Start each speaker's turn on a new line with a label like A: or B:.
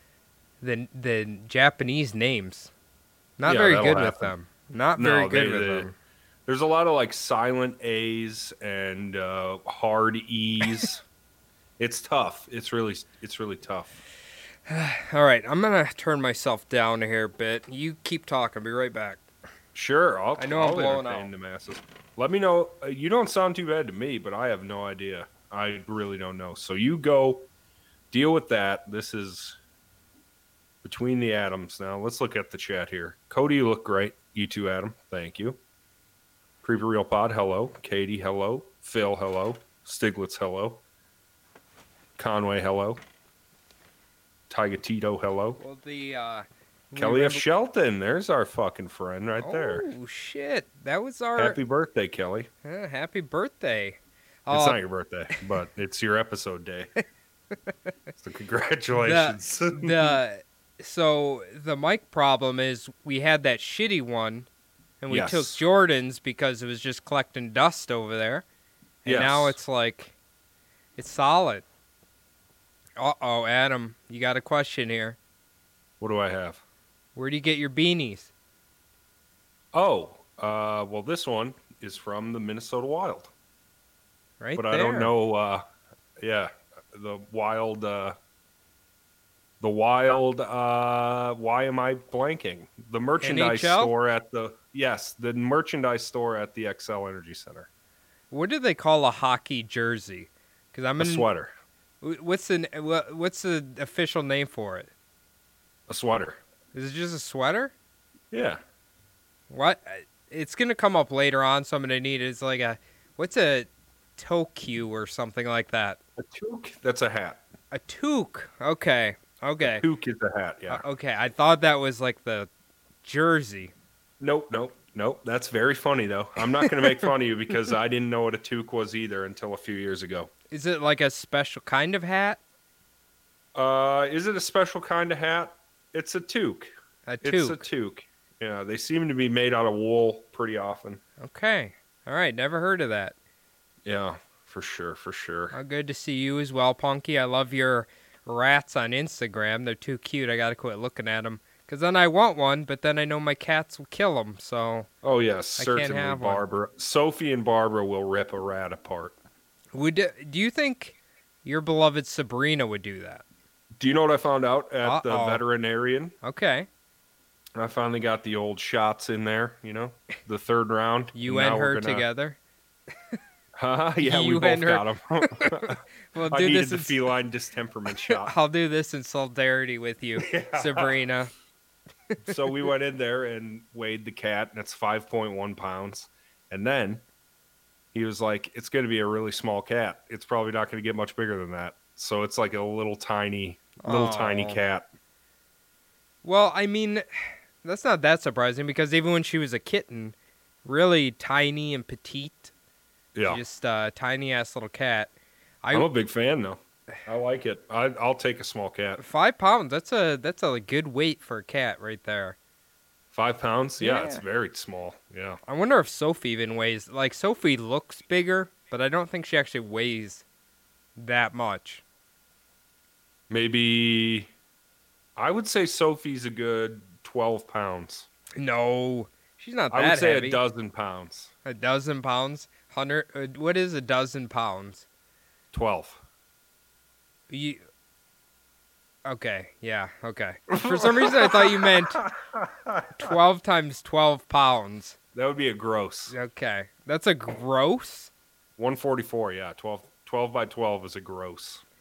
A: the the Japanese names. Not
B: Yeah,
A: very
B: that'll
A: good with
B: happen.
A: them. Not
B: No,
A: very good
B: they-
A: with
B: they-
A: them.
B: There's a lot of like silent A's and uh, hard E's. it's tough. It's really it's really tough.
A: All right, I'm gonna turn myself down here a bit. You keep talking. Be right back.
B: Sure, I'll
A: I know I'm
B: I'll
A: blowing
B: entertain
A: out.
B: the masses. Let me know. uh, You don't sound too bad to me, but I have no idea. I really don't know. So you go deal with that. This is between the atoms now. Let's look at the chat here. Cody, you look great. You too, Adam. Thank you. Creeper Real Pod, hello. Katie, hello. Phil, hello. Stiglitz, hello. Conway, hello. Tyga Tito, hello.
A: Well, the uh, we
B: Kelly F.
A: remember-
B: Shelton, there's our fucking friend right there.
A: Oh shit! That was our
B: Happy
A: happy,
B: birthday, Kelly.
A: happy birthday.
B: it's
A: Uh,
B: not your birthday, but it's your episode day. so congratulations.
A: the so the mic problem is we had that shitty one and we
B: Yes.
A: took Jordan's because it was just collecting dust over there. And now
B: Yes.
A: it's like it's solid. Uh-oh, Adam, you got a question here.
B: what do I have?
A: Where do you get your beanies?
B: Oh, uh, well, this one is from the Minnesota Wild,
A: Right
B: but
A: there.
B: I don't know. Uh, yeah, the Wild. Uh, the Wild. Uh, why am I blanking? The merchandise
A: NHL?
B: store at the yes, the merchandise store at the XL Energy Center.
A: What do they call a hockey jersey? Cuz I'm
B: A
A: in
B: sweater.
A: wh- What's an wha- what's the official name for it?
B: A sweater.
A: Is it just a sweater?
B: Yeah.
A: What? It's gonna come up later on, so I'm gonna need it's like a what's a toque or something like that.
B: A toque. That's a hat.
A: A toque. Okay. Okay.
B: Toque is a hat. Yeah.
A: Uh, okay. I thought that was like the jersey.
B: Nope, nope, nope. That's very funny though. I'm not going to make fun of you because I didn't know what a toque was either until a few years ago.
A: Is it like a special kind of hat?
B: Uh, is it a special kind of hat? It's a toque.
A: A
B: It's
A: toque.
B: a toque. Yeah, they seem to be made out of wool pretty often.
A: okay. All right. Never heard of that.
B: Yeah, for sure, for sure.
A: Oh, good to see you as well, Punky. I love your rats on Instagram. They're too cute. I gotta quit looking at them. Cause then I want one, but then I know my cats will kill them. So
B: Oh yes,
A: I can't
B: certainly
A: have one.
B: Barbara. Sophie and Barbara will rip a rat apart.
A: would do you think your beloved Sabrina would do that?
B: Do you know what I found out at the
A: Uh-oh.
B: veterinarian?
A: Okay.
B: I finally got the old shots in there, you know, the third round.
A: You
B: Now
A: and
B: we're
A: her
B: gonna-
A: together.
B: Huh? yeah, we
A: You
B: both
A: and her.
B: got 'em.
A: We'll
B: I
A: do
B: needed
A: this.
B: the
A: In,
B: feline distemperament shot.
A: I'll do this in solidarity with you, Sabrina.
B: so we went in there and weighed the cat, and it's 5.1 pounds. And then he was like, It's going to be a really small cat. It's probably not going to get much bigger than that. So it's like a little tiny, little tiny
A: Aw.
B: cat.
A: Well, I mean, that's not that surprising because even when she was a kitten, really tiny and petite,
B: Yeah.
A: just uh, tiny ass little cat. I
B: I'm a big fan, though. I like it. I, I'll take a small cat.
A: five pounds. That's a that's a good weight for a cat right there.
B: Five pounds? Yeah, it's
A: Yeah.
B: very small. Yeah.
A: I wonder if Sophie even weighs. Like Sophie looks bigger, but I don't think she actually weighs that much.
B: Maybe I would say Sophie's a good 12 pounds.
A: No, she's not that
B: I would say
A: heavy.
B: a dozen pounds.
A: A dozen pounds. Hundred. uh, What is a dozen pounds?
B: 12.
A: You. Okay. Yeah. Okay. For some reason, I thought you meant twelve times twelve pounds.
B: That would be a gross.
A: Okay, that's a gross.
B: 144, yeah. 12, 12 by 12 is a gross.